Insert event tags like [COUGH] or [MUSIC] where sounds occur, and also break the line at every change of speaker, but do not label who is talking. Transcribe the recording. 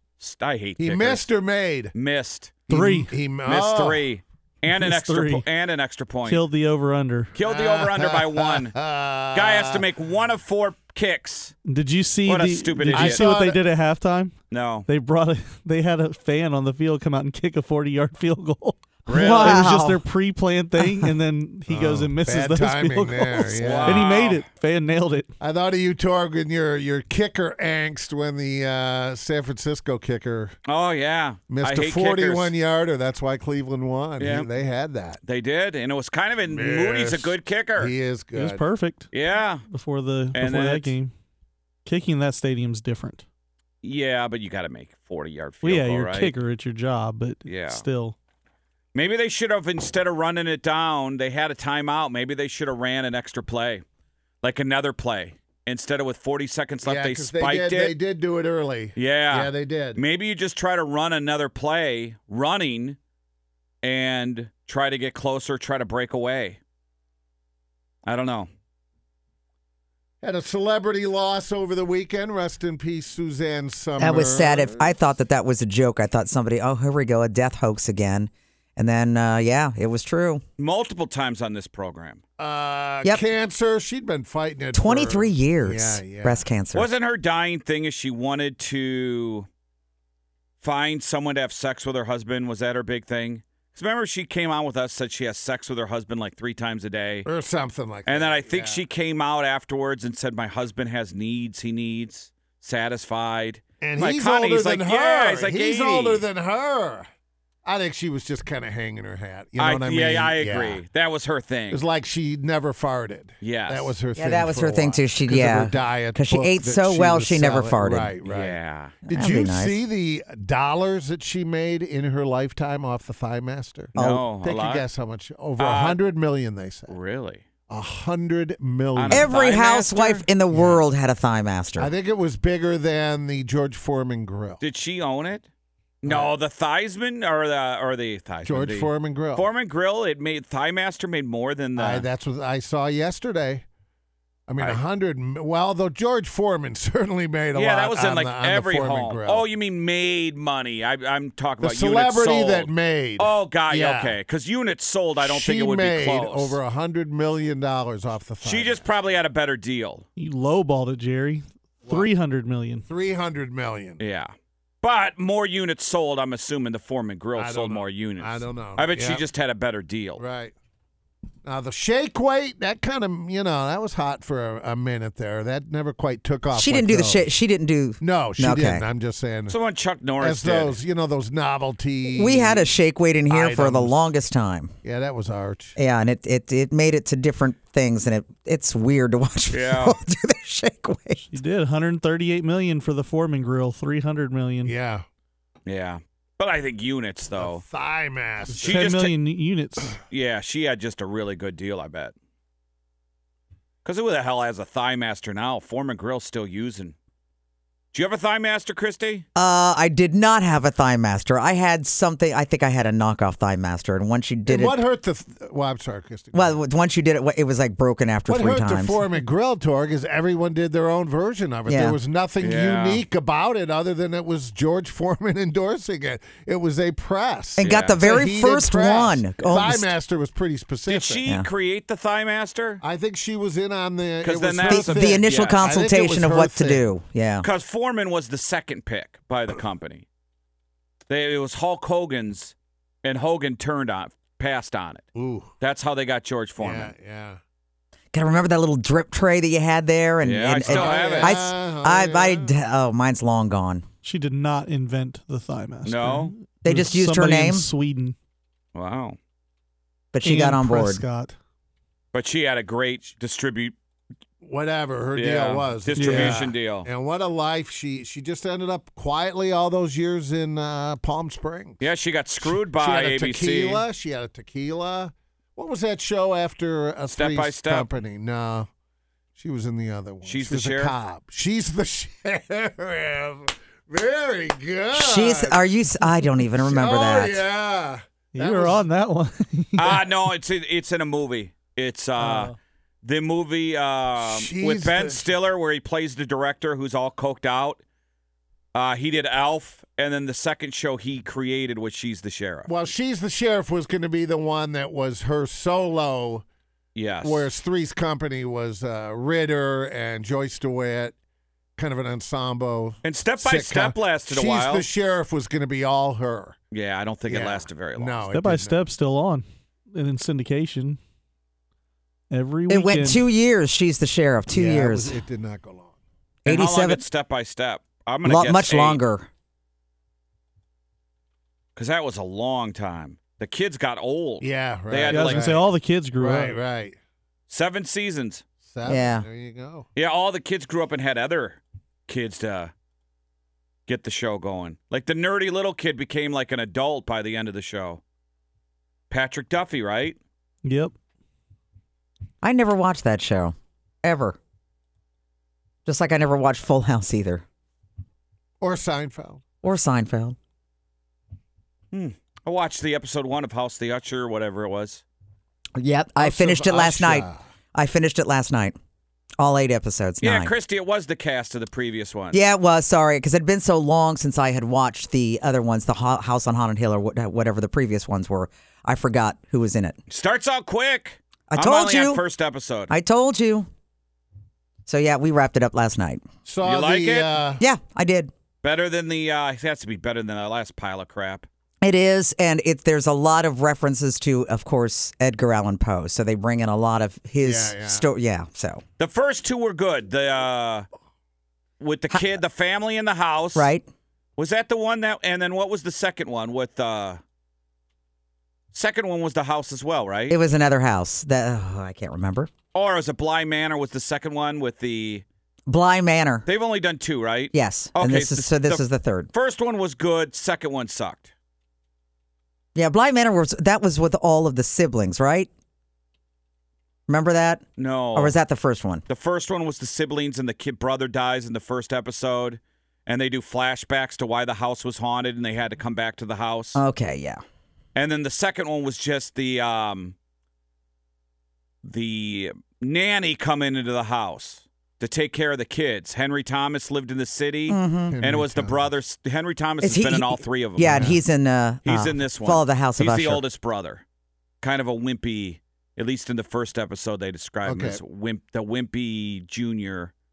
St- I hate.
He
kickers.
missed or made
Missed.
Three.
He, he
Missed
oh.
three. And an
Missed
extra po-
three.
and an extra point.
Killed the over under.
Killed the over under
[LAUGHS]
by one. Guy has to make one of four kicks.
Did you see?
What a
the-
stupid
Did you
idiot.
see what they
I saw
did at halftime?
No.
They brought a, [LAUGHS] they had a fan on the field come out and kick a forty yard field goal.
Really?
[LAUGHS]
Wow.
It was just their pre planned
[LAUGHS]
thing, and then he goes and misses
Oh, bad
those
timing
field
[LAUGHS]
there,
goals.
yeah.
And he
Wow.
made it. Fan nailed it.
I thought of you, Torg, your your kicker angst when the uh, San Francisco kicker
Oh yeah. I
missed a
hate
41
kickers.
yarder. That's why Cleveland won. He-
Yeah.
they had that.
They did, and it was kind of in Moody's a
Yes.
good kicker.
He is
It was
good.
perfect
yeah.
before the
And
before
that's-
that game. Kicking in that stadium's different.
Yeah, but you got to make 40 yard
Well,
field
yeah,
goal,
you're a
right?
kicker at your job, but
Yeah.
still.
Maybe they should have instead of running it down, they had a timeout. Maybe they should have ran an extra play. Like another play. Instead of with 40 seconds left,
yeah,
they
'cause
spiked
did,
it.
They did do it early.
Yeah.
Yeah, they did.
Maybe you just try to run another play, running, and try to get closer, try to break away. I don't know.
Had a celebrity loss over the weekend. Rest in peace, Suzanne Summer.
That was sad. If I thought that that was a joke, I thought somebody, oh, here we go, a death hoax again. And then, uh, yeah, it was true.
Multiple times on this program.
Uh,
Yep.
Cancer. She'd been fighting it. for-
23 years
Yeah, yeah.
breast cancer.
Wasn't her dying thing is she wanted to find someone to have sex with her husband? Was that her big thing? 'Cause remember she came on with us, said she has sex with her husband like three times a day.
Or something like
And
that.
then I think
yeah.
she came out afterwards and said, My husband has needs he needs satisfied.
And
Like,
he's
honey,
older
he's
than
like,
her.
yeah, he's like 80.
older than her. I think she was just kind of hanging her hat. You know
I,
what I mean?
yeah, I agree. That was her thing.
It was like she never farted.
Yes.
that was her.
Yeah,
thing
that was
for a
her thing
while,
too. She-
'cause of
yeah.
her diet
'Cause she
book
ate
that
so
she
well,
was
she never
selling.
farted.
Right, right.
Yeah.
Did
That'd be
you
nice.
see the dollars that she made in her lifetime off the Thigh Master?
Oh.
No, a
Take
lot?
a guess how much? Over a
Uh,
hundred million, they said.
Really?
A hundred million.
On a-
Every
Thigh
housewife
master?
in the world had a thigh master.
I think it was bigger than the George Foreman grill.
Did she own it? No, the Theismann or the or the Theismann,
George
the
Foreman grill.
Foreman Grill. It made Thighmaster made more than the.
I, that's what I saw yesterday. I mean, a hundred. m- Well, though George Foreman [LAUGHS] certainly made a
yeah,
lot.
that was in
on
like
the- on the
every
Foreman
home.
Grill.
Oh, you mean made money? I, I'm talking
the
about
celebrity
units
that
sold.
made.
Oh, God,
Yeah.
okay. Because units sold, I don't
she
think it would
made
be close.
over a hundred million dollars off the.
she just probably had a better deal.
You lowballed it, Jerry. Three hundred million.
three hundred million.
Yeah. But more units sold. I'm assuming the Foreman Grill
I don't
sold
know.
more units.
I don't know.
I bet she
Yeah.
just had a better deal.
Right. Now the shake weight, that kind of you know that was hot for a, a minute there. That never quite took off.
She
like
didn't do the
those.
shit. She didn't do.
No, Oh, she
Okay.
didn't. I'm just saying.
Someone Chuck Norris
as
did.
those you know those novelty.
We had a shake weight in here for the
Items.
longest time.
yeah, that was arch.
Yeah, and it, it, it made it to different things, and it it's weird to watch
Yeah.
people [LAUGHS] do the shake weight.
You did 138 million for the Foreman Grill, 300 million.
Yeah,
Yeah. But I think units though.
thigh mass.
She
10
just ta-
million units.
yeah, she had just a really good deal, I bet. Cause who the hell has a Thigh Master now? Foreman Grill's still using. Do you have a Thigh Master, Christy?
Uh, I did not have a thigh master. I had something. I think I had a knockoff thigh master, and once you did
And
it,
what hurt the? Th- well, I'm sorry, Christy.
well, once you did it, it was like broken after
what
three
hurt
times.
the Foreman Grill Torg is everyone did their own version of it.
Yeah.
There was nothing
Yeah.
unique about it other than it was George [LAUGHS] Foreman endorsing it. It was a press.
and got the
It's a
very
heated
first
press.
one. Oh,
Thigh
Almost-
Master was pretty specific.
Did she create the Thigh Master?
I think she was in on the.
'Cause
it
then
was
that
her
was a
the,
bit-
thing.
the
yeah.
initial
I think it was
consultation of
her
what
thing.
to do. Yeah.
Because Foreman was the second pick by the company. They, it was Hulk Hogan's, and Hogan turned on, passed on it.
Ooh,
That's how they got George Foreman.
yeah, yeah.
Gotta remember that little drip tray that you had there, and,
Yeah, I
and-
still
and-
have it.
I, s-
Yeah,
I,
oh,
I,
yeah.
d- oh, mine's long gone.
She did not invent the Thigh Master.
No?
They
It was
just used her
somebody in
name?
Sweden.
Wow.
But she got
Anne
on board.
Prescott.
But she had a great distribute
Whatever her
Yeah,
deal was,
distribution deal.
And what a life she she just ended up quietly all those years in uh, Palm Springs.
Yeah, she got screwed
she
by
had a
ABC.
tequila. She had a tequila. What was that show after a
Step
Three's
by Step.
company? No, she was in the other one.
She's
she
the
was
sheriff?
A cop. She's the sheriff. Very good.
She's. Are you? s- I don't even remember
oh,
that.
Yeah.
You
That
were
was-
on that one.
Ah, no, it's in, it's in a movie. It's uh, the movie um with
Oh. She's
Ben
the-
Stiller where he plays the director who's all coked out. Uh, he did Alf, and then the second show he created was She's the Sheriff.
Well, she's the sheriff was going to be the one that was her solo,
Yes.
whereas Three's Company was uh, Ritter and Joyce DeWitt, kind of an ensemble.
and Step by
sitcom.
Step lasted a
She's
while.
the sheriff was going to be all her.
yeah, I don't think it
Yeah.
lasted very long.
Oh,
No, it
Step by
didn't.
Step's still on and in syndication every weekend.
It went two years. She's the sheriff. Two
Yeah, it
years.
was- It, did not go long.
And how long
87
did Step by Step. I'm gonna
Lo-
guess
much longer.
because that was a long time. The kids got old.
Yeah, right.
They had
Yeah, I was
like
gonna say all the kids grew
right,
up.
right.
seven seasons.
Seven.
Yeah.
There you go.
Yeah, all the kids grew up and had other kids to get the show going. Like the nerdy little kid became like an adult by the end of the show. Patrick Duffy, right?
Yep.
I never watched that show, ever. Just like I never watched Full House either,
Or Seinfeld.
or Seinfeld.
Hmm. I watched the episode one of House the Usher, whatever it was.
Yep, I
House of
finished it last
Oh, Usher.
night. I finished it last night. All eight episodes.
Yeah,
nine.
Christy, it was the cast of the previous one.
Yeah, it was. Sorry, because it'd been so long since I had watched the other ones, the Ho- House on Haunted Hill or what- whatever the previous ones were. I forgot who was in it.
Starts out quick.
I
I'm
told
only on
you.
first episode.
I told you. So yeah, we wrapped it up last night.
Saw
You like
the,
it?
Uh,
Yeah, I did.
better than the uh it has to be better than the last pile of crap.
It is, and it there's a lot of references to, of course, Edgar Allan Poe. So they bring in a lot of his
Yeah, yeah.
story. Yeah, so
The first two were good. The uh with the kid, the family in the house.
right.
Was that the one that and then what was the second one with uh second one was the house as well, right?
It was another house that oh, I can't remember.
or was it Bly Manor was the second one with the
Bly Manor.
they've only done two, right?
Yes, and
Okay,
this is so. This
the
is the third.
First one was good, second one sucked.
Yeah, Bly Manor was that was with all of the siblings, right? Remember that,
No.
or was that the first one?
the first one was the siblings and the kid brother dies in the first episode and they do flashbacks to why the house was haunted and they had to come back to the house.
Okay, yeah.
And then the second one was just the um the nanny coming into the house to take care of the kids. Henry Thomas lived in the city,
Mm-hmm.
and it was the brothers. Henry Thomas has been in all three of them.
Yeah, and he's in. Uh,
He's
uh,
in this one.
Fall of the House
He's
of Usher.
the oldest brother. Kind of a wimpy, at least in the first episode, they describe him
Okay.
as wimp, the wimpy junior.